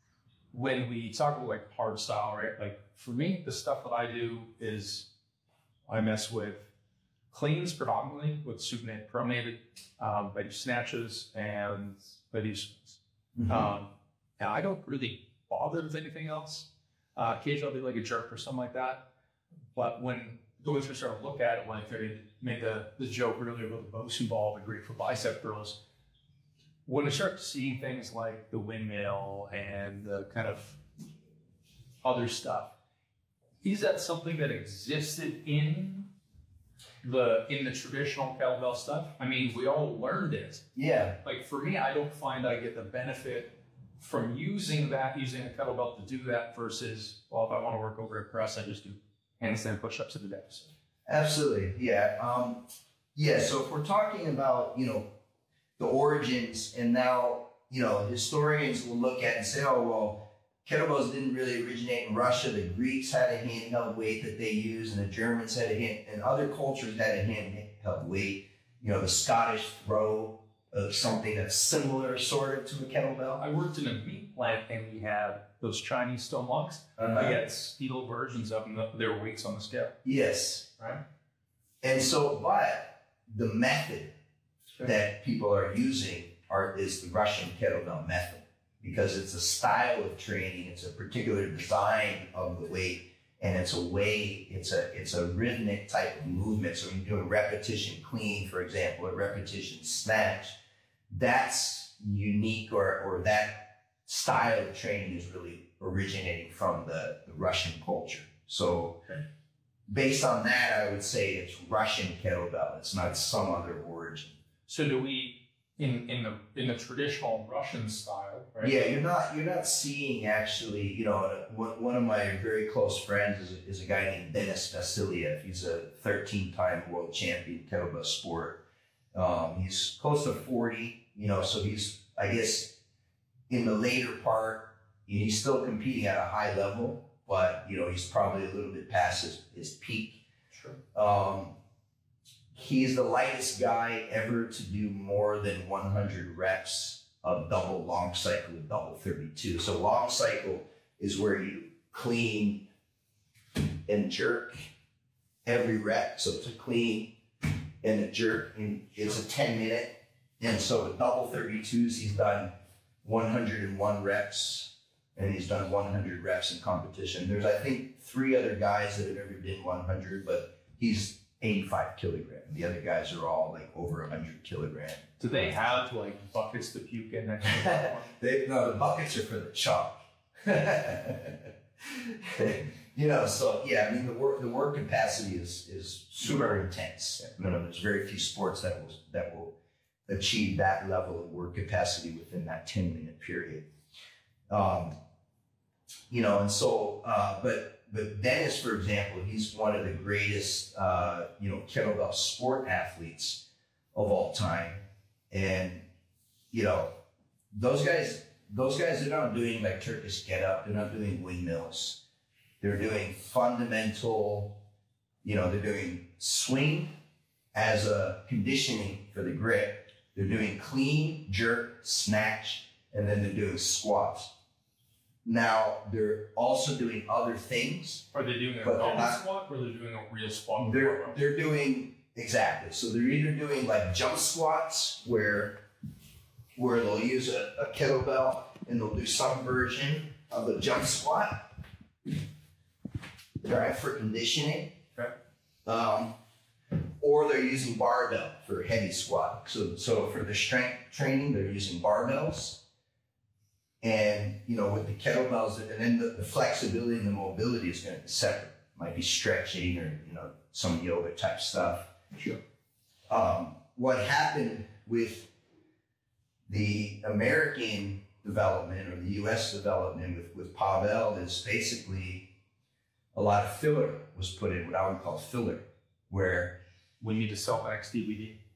when we talk about like hard style, right? Like for me, the stuff that I do is I mess with cleans predominantly with supinated pronated, um, I do snatches and I do swings. Um, and I don't really bother with anything else. Uh, occasionally I'll do like a jerk or something like that. But when going through sort of look at it, when I made the, the joke earlier about the Bosu ball, the great for bicep girls, when I start seeing things like the windmill and the kind of other stuff, is that something that existed in the in the traditional kettlebell stuff? I mean, we all learned it. yeah, Like for me, I don't find I get the benefit from using that, using a kettlebell to do that versus, well, if I want to work over a press, I just do handstand push-ups at the deficit. Absolutely, yeah, um, yeah. So if we're talking about you know the origins, and now you know historians will look at and say, oh well, kettlebells didn't really originate in Russia. The Greeks had a handheld weight that they used, and the Germans had a hand, and other cultures had a handheld weight. You know, the Scottish throw of something that's similar, sort of, to a kettlebell. I worked in a meat plant and we had those Chinese stone logs. Uh, I had steel versions of them. There were weights on the scale, yes, right? and so, but the method Sure. that people are using are is the Russian kettlebell method because it's a style of training, it's a particular design of the weight, and it's a way, it's a it's a rhythmic type of movement. So when you do a repetition clean, for example, a repetition snatch, that's unique or or that style of training is really originating from the, the Russian culture. So Okay. based on that, I would say it's Russian kettlebell. It's not some other origin. So do we in in the in the traditional Russian style, right? Yeah, you're not you're not seeing actually. You know, one, one of my very close friends is a, is a guy named Denis Vasiliev. He's a 13 time world champion kettlebell sport. Um, he's close to 40. You know, so he's I guess in the later part, he's still competing at a high level, but you know he's probably a little bit past his, his peak. Sure. Um, he's the lightest guy ever to do more than 100 reps of double long cycle with double 32. So long cycle is where you clean and jerk every rep. So it's a clean and a jerk, and it's a 10 minute. And so with double 32s, he's done 101 reps and he's done 100 reps in competition. There's, I think, three other guys that have ever done 100, but he's 85 kilogram. The other guys are all like over 100 kilogram. Do they have like buckets to puke in? Next They, no, the buckets are for the chalk. you know, so yeah, I mean the work the work capacity is is super intense. You know, there's very few sports that will that will achieve that level of work capacity within that 10 minute period. Um, you know, and so uh, but but Denis, for example, he's one of the greatest uh, you know kettlebell sport athletes of all time, and you know those guys those guys are not doing like Turkish get up. They're not doing windmills. They're doing fundamental, you know, they're doing swing as a conditioning for the grip. They're doing clean, jerk, snatch, and then they're doing squats. Now they're also doing other things. Are they doing a not- squat or they're doing a real squat? They're they're doing exactly. So they're either doing like jump squats where where they'll use a, a kettlebell and they'll do some version of a jump squat. Right for conditioning. Okay. Um, or they're using barbell for heavy squat. So so for the strength training, they're using barbells. And you know, with the kettlebells, and then the, the flexibility and the mobility is going to be separate. Might be stretching or you know some yoga type stuff. Sure. Um, what happened with the American development or the U.S. development with with Pavel is basically a lot of filler was put in, what I would call filler, where We need to sell X DVD.